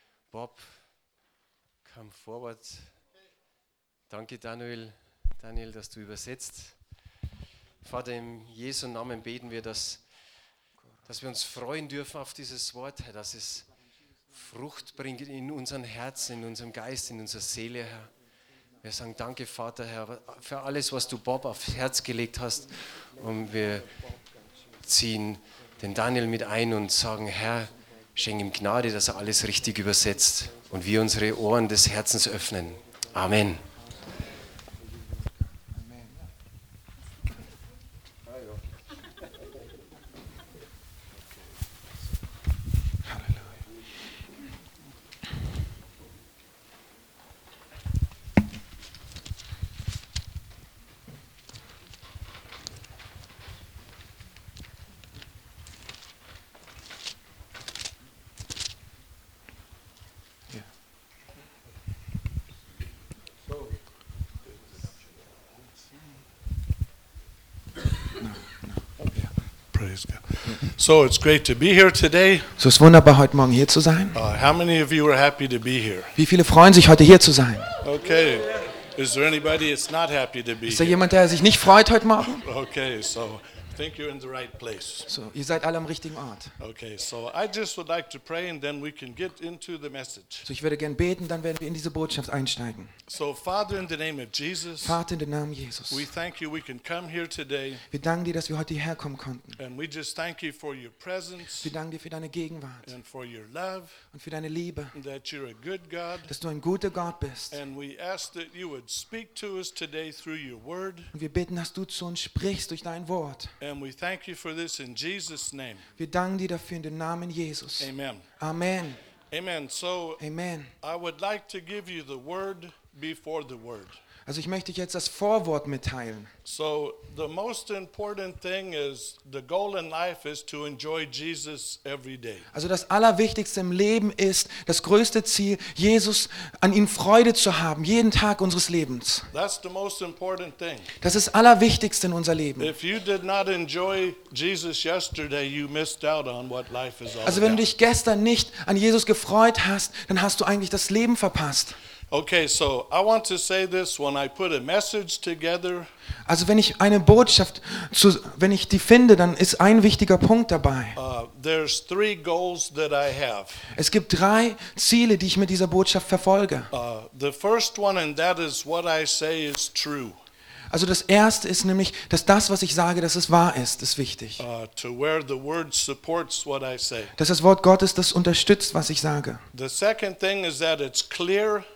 Bob, come forward. Danke, Daniel, Daniel, dass du übersetzt. Vater, im Jesu Namen beten wir, dass, dass wir uns freuen dürfen auf dieses Wort, Herr, dass es Frucht bringt in unseren Herzen, in unserem Geist, in unserer Seele, Herr. Wir sagen Danke, Vater, Herr, für alles, was du Bob aufs Herz gelegt hast. Und wir ziehen den Daniel mit ein und sagen, Herr, schenk ihm Gnade, dass er alles richtig übersetzt und wir unsere Ohren des Herzens öffnen. Amen. Praise God. So it's great to be here today. So ist wunderbar, heute Morgen hier zu sein. Uh, how many of you are happy to be here? Wie viele freuen sich, heute hier zu sein? Okay. Is there anybody that's not happy to be Ist da here? jemand, der sich nicht freut heute Morgen? Okay, so think you're in the right place. So, ihr seid alle am richtigen Ort. Okay, so I just would like to pray and then we can get into the message. So, ich würde gern beten, dann werden wir in diese Botschaft einsteigen. So, Father, in the name of Jesus, Vater, in den Namen Jesus. we thank you we can come here today Wir danken dir, dass wir heute hierher kommen konnten. and we just thank you for your presence Wir danken dir für deine Gegenwart and for your love, und für deine Liebe, and that you're a good God. dass du ein guter Gott bist. And we ask that you would speak to us today through your word. Und wir bitten, dass du zu uns sprichst durch dein Wort. And we thank you for this in Jesus' name. Wir danken dir dafür in den Namen Jesus. Amen. Amen. Amen. So Amen. I would like to give you the word before the word. Also ich möchte jetzt das Vorwort mitteilen. So the most important thing is the goal in life is to enjoy Jesus every day. Also das Allerwichtigste im Leben ist, das größte Ziel, Jesus an ihm Freude zu haben, jeden Tag unseres Lebens. That's the most important thing. Das ist das Allerwichtigste in unser Leben. If you did not enjoy Jesus yesterday, you missed out on what life is all Also wenn du dich gestern nicht an Jesus gefreut hast, dann hast du eigentlich das Leben verpasst. Okay, so I want to say this when I put a message together, Also wenn ich eine Botschaft, zu, wenn ich die finde, dann ist ein wichtiger Punkt dabei. uh, there's three goals that I have. Es gibt drei Ziele, die ich mit dieser Botschaft verfolge. Uh, the first one, and that is what I say is true. Also das erste ist nämlich, dass das, was ich sage, dass es wahr ist, ist wichtig. Uh. Dass das Wort Gottes das unterstützt, was ich sage. The second thing is that it's clear.